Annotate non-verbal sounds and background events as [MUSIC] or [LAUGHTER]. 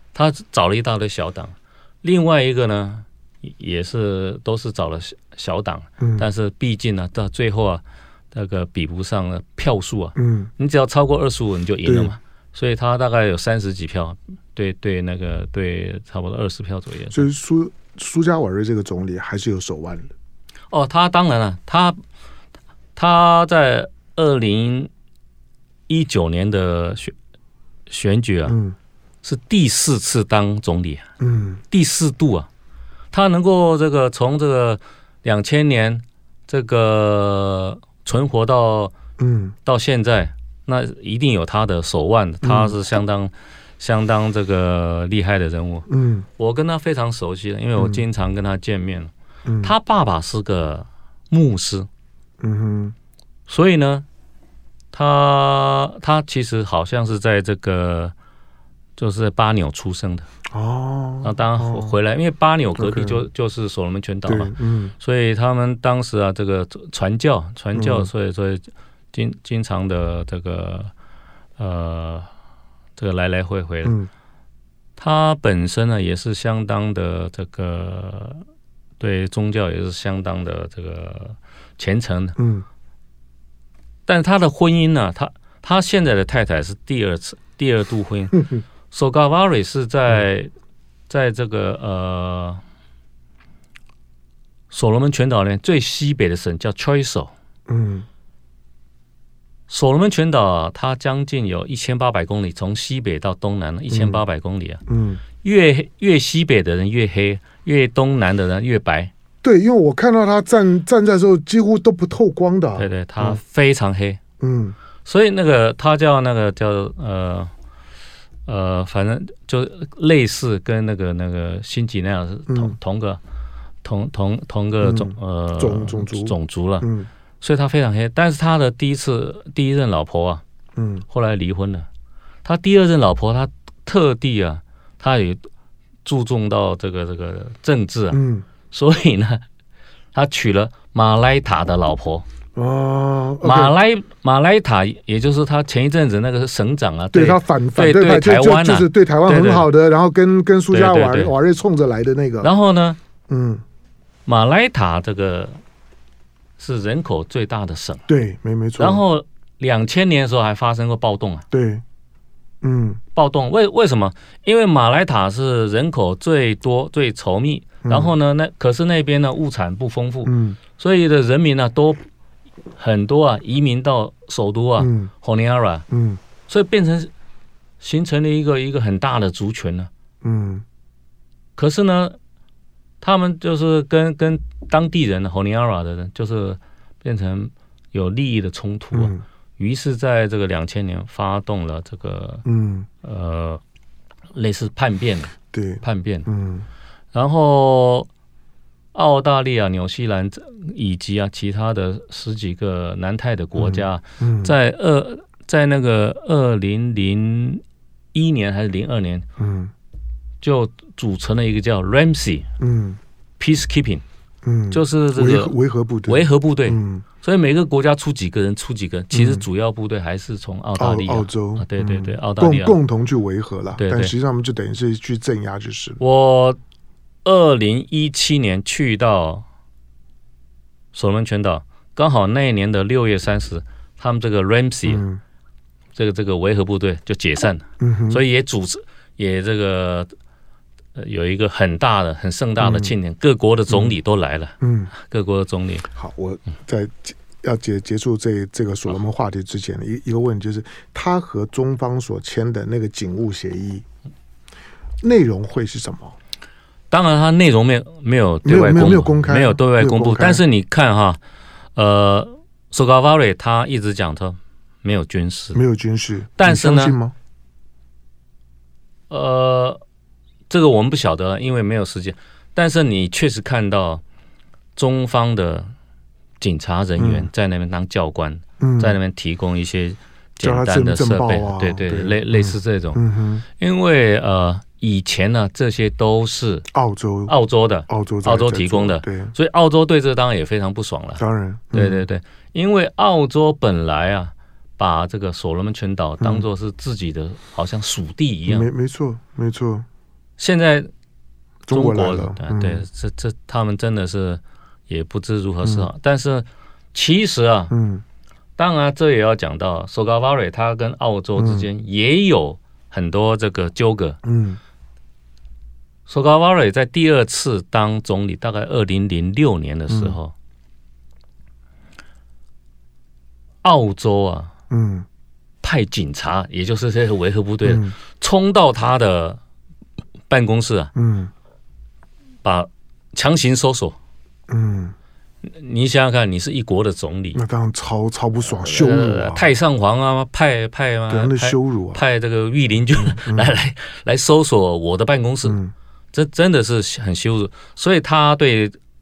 他找了一大堆小党。另外一个呢，也是都是找了小小党，嗯，但是毕竟呢、到最后啊，那个比不上了票数啊，嗯你只要超过二十五，你就赢了嘛。所以他大概有三十几票，对对，那个对，差不多二十票左右。所以苏苏加瓦瑞这个总理还是有手腕的，哦，他当然了，他他在二零一九年的选选举啊，嗯是第四次当总理啊，嗯第四度啊，他能够这个从这个两千年这个存活到嗯到现在，那一定有他的手腕，他是相当、相当这个厉害的人物。嗯我跟他非常熟悉，因为我经常跟他见面。嗯，他爸爸是个牧师，嗯哼所以呢，他他其实好像是在这个就是巴纽出生的。哦，那当然哦回来，因为巴纽隔壁 OK 就就是所罗门群岛对嘛，，嗯所以他们当时啊，这个传教，传教，嗯所以所以经经常的这个呃，这个来来回回。嗯他本身呢，也是相当的这个对宗教也是相当的这个虔诚的，嗯但是他的婚姻呢，他他现在的太太是第二次第二度婚姻。嗯 [LAUGHS] 嗯 Sogavari 是在在这个呃所罗门群岛呢最西北的省叫 Choiso。嗯所罗门群岛啊，它将近有一千八百公里，从西北到东南一千八百公里啊。嗯。越越西北的人越黑，越东南的人越白。对，因为我看到他站站在的时候，几乎都不透光的啊、对对，它嗯非常黑，嗯所以那个它叫那个叫呃呃，反正就类似跟那个那个新几内亚是同、嗯同个同同同个嗯种、呃种种族种族了，嗯所以它非常黑。但是他的第一次第一任老婆啊，嗯后来离婚了。他第二任老婆，他特地啊，他也注重到这个这个政治啊，嗯所以呢，他娶了马来塔的老婆。哦，马 OK，来马来塔，也就是他前一阵子那个省长啊，对他反反对派对就台就湾就啊是对台湾对很对好的，然后跟跟苏加对对瓦对瓦瑞冲着来的那个，然后呢，嗯，马来塔这个是人口最大的省，对，没没错，然后两千年的时候还发生过暴动啊，对，嗯暴动为为什么？因为马来塔是人口最多、最稠密，嗯然后呢，那可是那边呢物产不丰富，嗯所以的人民呢、都很多啊移民到首都啊嗯 h o n i a r a 嗯所以变成形成了一个一个很大的族群呢、嗯可是呢，他们就是跟跟当地人 h o n i a r a 的人，就是变成有利益的冲突啊。嗯于是，在这个两千年发动了这个嗯，呃类似叛变的对，叛变，嗯然后澳大利亚、纽西兰以及啊其他的十几个南太的国家，嗯，在二在那个二零零一年还是零二年，嗯就组成了一个叫 Ramsey 嗯 Peacekeeping，嗯，就是这维个和维和部队，维和部队。嗯，所以每个国家出几个人，出几个人，其实主要部队还是从澳大澳利亚。澳洲啊，对对嗯对，澳大共利亚。共同去维和了，对但对实际上我们就等于是去镇压，就是了我二零一七年去到所罗门群岛，刚好那一年的六月三十，他们这个 Ramsey、嗯这个这个维和部队就解散了，嗯哼，所以也组织也这个、呃有一个很大的、很盛大的庆典，各国的总理都来了，嗯，各国的总理好，我在结要结结束这这个所罗门话题之前，一一个问题就是，他和中方所签的那个警务协议内容会是什么？当然，它内容没有没有对外没有布没有公开啊没有对外没有公布。公开但是你看哈，呃 s o g a v a r i 他一直讲他没有军事，没有军事，但是呢你相信吗？嗯呃，这个我们不晓得，因为没有时间。但是你确实看到中方的警察人员嗯在那边当教官，嗯，在那边提供一些简叫他单的政设政报备，啊对对，对类嗯类似这种。嗯哼，因为呃，以前呢，这些都是澳洲澳洲的，澳洲在澳洲在提做供的对，所以澳洲对这当然也非常不爽了。当然，对嗯对对，因为澳洲本来啊，把这个所罗门群岛当做是自己的，好像属地一样。没没错没错，现在中国来国了，对嗯对，这这他们真的是也不知如何是好。但是其实啊，嗯当然这也要讲到 s o g a v a r i 它跟澳洲之间也有很多这个纠葛。嗯 s o g a v a r i 在第二次当总理，大概二零零六年的时候，澳洲啊。嗯，派警察，也就是这些维和部队，啊嗯冲到他的办公室啊，嗯把强行搜索。嗯，你想想看，你是一国的总理，那当然超超不爽，羞辱呃啊，太上皇啊，派派对啊啊，那派羞辱啊，派这个御林军 [LAUGHS] 来来来搜索我的办公室，嗯，这真的是很羞辱。所以他对